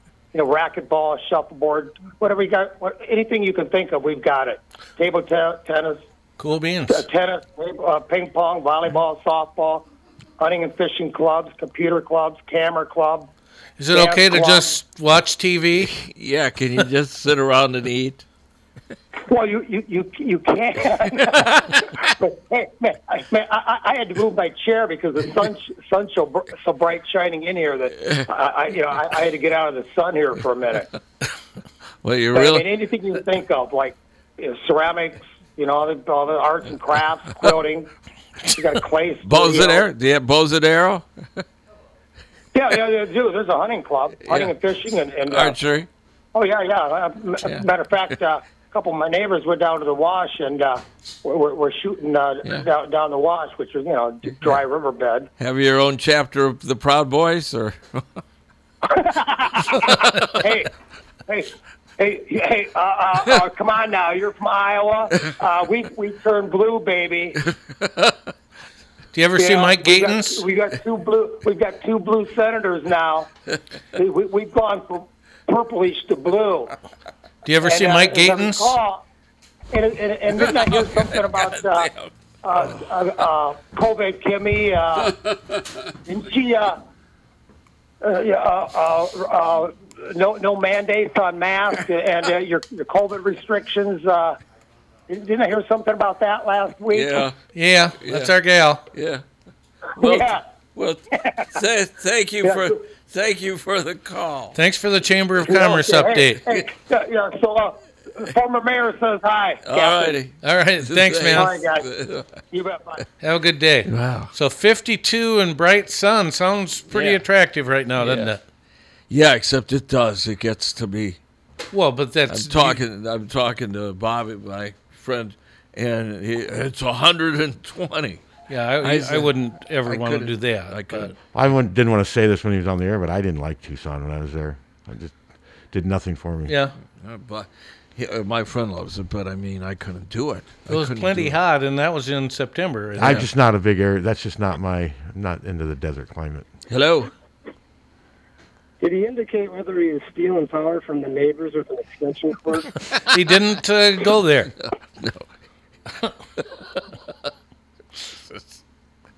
you know, racquetball, shuffleboard, whatever you got, what, anything you can think of, we've got it. Table te- tennis, Cool beans. Uh, tennis, uh, ping pong, volleyball, softball, hunting and fishing clubs, computer clubs, camera club. Is it okay dance to club. just watch TV? Yeah, can you just sit around and eat? Well, you you you, you can. but hey, man, I, man I, I I had to move my chair because the sun sun's so, br- so bright shining in here that I, I you know I, I had to get out of the sun here for a minute. Well, you But, I really mean, anything you think of, like you know, ceramics, you know, all the, all the arts and crafts, quilting. You got clay. bows studio. and arrow? Do you have bows and arrow? Yeah, yeah, yeah, dude. There's a hunting club, hunting Yeah. and fishing, and, and uh, Archery. Oh yeah, yeah. Uh, m- Yeah. Matter of fact, uh, a couple of my neighbors went down to the wash and uh, we're, we're- we're shooting uh, Yeah. down, down the wash, which is you know d- dry riverbed. Have your own chapter of the Proud Boys, or hey, hey. Hey, hey! Uh, uh, uh, come on now! You're from Iowa. Uh, we we turned blue, baby. Do you ever see Mike we got- Gatens? We got, two blue. We've got two blue senators now. we, we, we've gone from purplish to blue. Do you ever And, see uh, as Mike I Gatens? recall- And, and, and didn't I hear something about uh, uh, uh, uh, Kobe Kimmy? Uh, didn't she? Uh, uh, yeah, uh, uh, uh, no, no mandates on masks and uh, your, your COVID restrictions. Uh, didn't I hear something about that last week? Yeah, that's our gal. Yeah. Well, Yeah. well th- thank you Yeah. for thank you for the call. Thanks for the Chamber of Yeah, Commerce yeah, hey, update. hey, yeah, yeah, so uh, former mayor says hi. All Captain. righty. All right, thanks, man. All right, guys. You bet. Bye. Have a good day. Wow. So 52 and bright sun sounds pretty Yeah. attractive right now, doesn't Yeah. it? Yeah, except it does. It gets to me. Well, but that's I'm talking. I'm talking to Bobby, my friend, and he, it's 120. Yeah, I, I, said- wouldn't ever I want to couldn't- do that. I could. I wouldn't- didn't want to say this when he was on the air, but I didn't like Tucson when I was there. I just did nothing for me. Yeah. but he, uh, my friend loves it. But I mean, I couldn't do it. It was plenty hot, and that was in September. I'm just not a big area. That's just not my. I'm not into the desert climate. Hello. Did he indicate whether he was stealing power from the neighbors with an extension cord? he didn't uh, go there.